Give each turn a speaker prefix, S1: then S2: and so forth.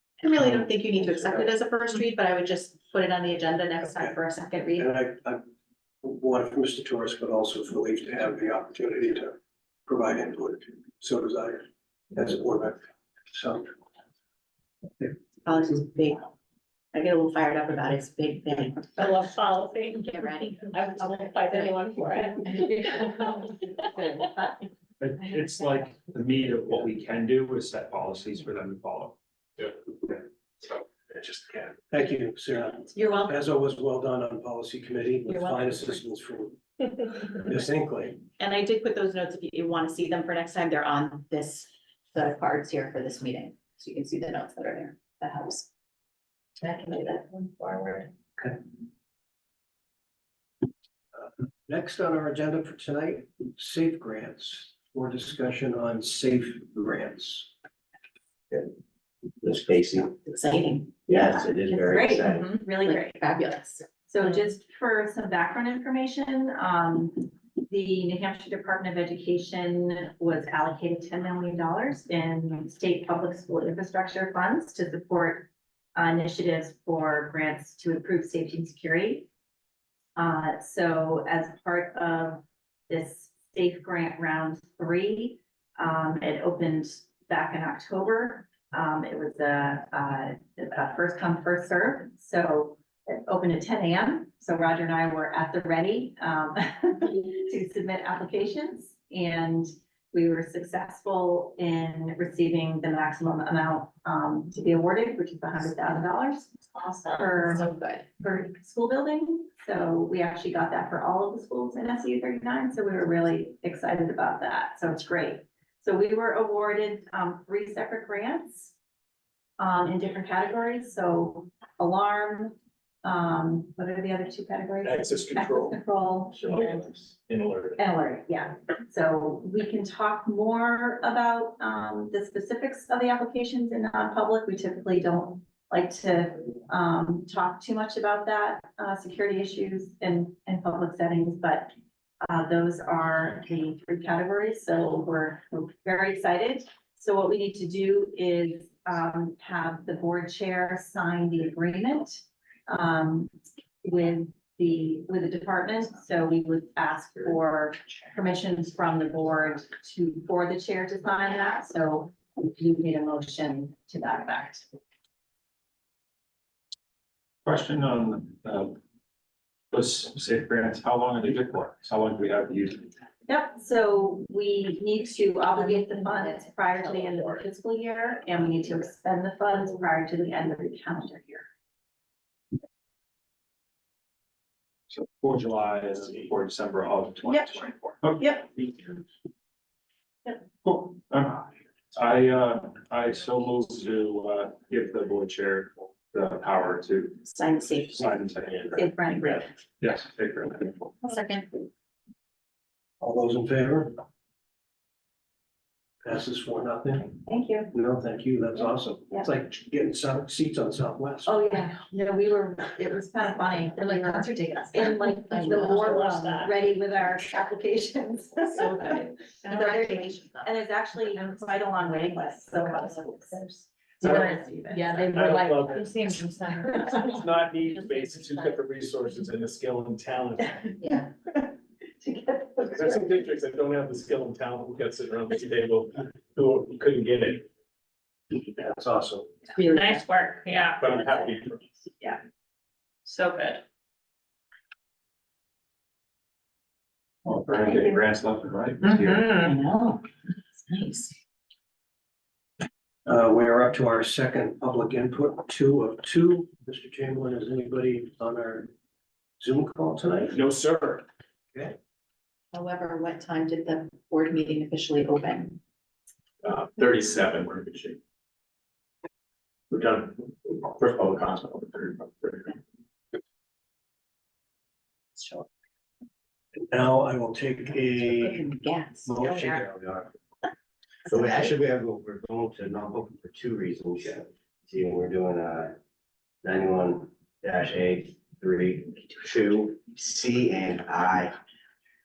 S1: I really don't think you need to accept it as a first read, but I would just put it on the agenda next time for a second read.
S2: And I, I want for Mr. Torres, but also for Leaf to have the opportunity to provide input, if so desired, as a board member. So,
S1: Politics is big. I get a little fired up about it. It's a big thing.
S3: I love policy.
S1: Get ready.
S3: I I won't fight anyone for it.
S4: It, it's like the meat of what we can do is set policies for them to follow.
S5: I just can't.
S2: thank you, Sarah.
S1: You're welcome.
S2: As always, well done on policy committee with
S1: You're welcome.
S2: fine assistance from Ms. Inkley.
S1: And I did put those notes if you- you want to see them for next time. They're on this set of cards here for this meeting. So you can see the notes that are there. That helps. I can do that one forward.
S2: Next on our agenda for tonight, safe grants, or discussion on safe grants.
S6: Ms. Casey.
S1: Exciting.
S6: Yes, it is very
S7: Great,
S6: exciting.
S7: mhm, really
S1: Like
S7: great.
S1: fabulous.
S7: So just for some background information, um, the New Hampshire Department of Education was allocated ten million dollars in state public school infrastructure funds to support uh, initiatives for grants to improve safety and security. Uh, so as part of this safe grant round three, um, it opened back in October. Um, it was a, uh, a first come, first served. So it opened at ten AM, so Roger and I were at the ready um, to submit applications. And we were successful in receiving the maximum amount um, to be awarded, which is hundred thousand dollars
S1: Awesome. So good.
S7: for school building. So we actually got that for all of the schools in SU thirty-nine, so we were really excited about that, so it's great. So we were awarded um, three separate grants um, in different categories, so alarm, um, what are the other two categories?
S5: Access
S7: Access
S5: control.
S7: Control and
S5: In order.
S7: and alert, yeah. So we can talk more about um the specifics of the applications in non-public. We typically don't like to um talk too much about that, uh, security issues in in public settings, but uh, those are the three categories, so we're we're very excited. So what we need to do is um have the board chair sign the agreement um with the, with the department, so we would ask for permissions from the board to, for the chair to sign that, so you need a motion to that effect.
S4: Question on, uh, those safe grants, how long are they good for? How long do we have to use? them?
S7: Yep, so we need to obligate the funds prior to the end of the fiscal year, and we need to expend the funds prior to the end of the calendar year.
S4: So for July and for December of twenty
S7: Yep.
S4: twenty-four.
S7: Yep.
S4: Cool. Um, I, uh, I so move to, uh, give the board chair the power to
S1: Sign the safe.
S4: sign and take.
S7: Safe running.
S4: Yes, take grant.
S1: Second.
S2: All those in favor? Passes for nothing.
S7: Thank you.
S2: No, thank you. That's awesome.
S7: Yeah.
S2: It's like getting some seats on Southwest.
S7: Oh, yeah, no, we were, it was kind of funny, and like, concert tickets, and like,
S1: I
S7: the
S1: know.
S7: board
S3: I
S7: was
S3: love that.
S7: ready with our applications.
S1: So good.
S7: Congratulations. And there's actually quite a long waiting list, so.
S3: Yeah, they
S5: I love it. It's
S3: were.
S5: not need based, it's who's got the resources and the skill and talent.
S1: Yeah.
S5: There's some districts that don't have the skill and talent, who got sitting around the table, who couldn't get it,
S2: That's awesome.
S1: Really good.
S3: Nice work, yeah,
S5: but I'm happy.
S3: so good.
S4: Well, we're gonna get grants left and right.
S3: Mm-hmm.
S5: Mm-hmm.
S1: I know. It's Nice.
S2: Uh, we are up to our second public input, two of two. Mr. Chamberlain, is anybody on our Zoom call tonight?
S5: No, sir.
S1: However, what time did the board meeting officially open?
S5: Uh, thirty-seven, we're in good shape. We've done first public comment.
S2: Now I will take a
S1: Cooking gas.
S2: motion.
S6: So we actually, we have, we're going to non-public for two reasons. See, we're doing a ninety-one dash A three, two, C and I.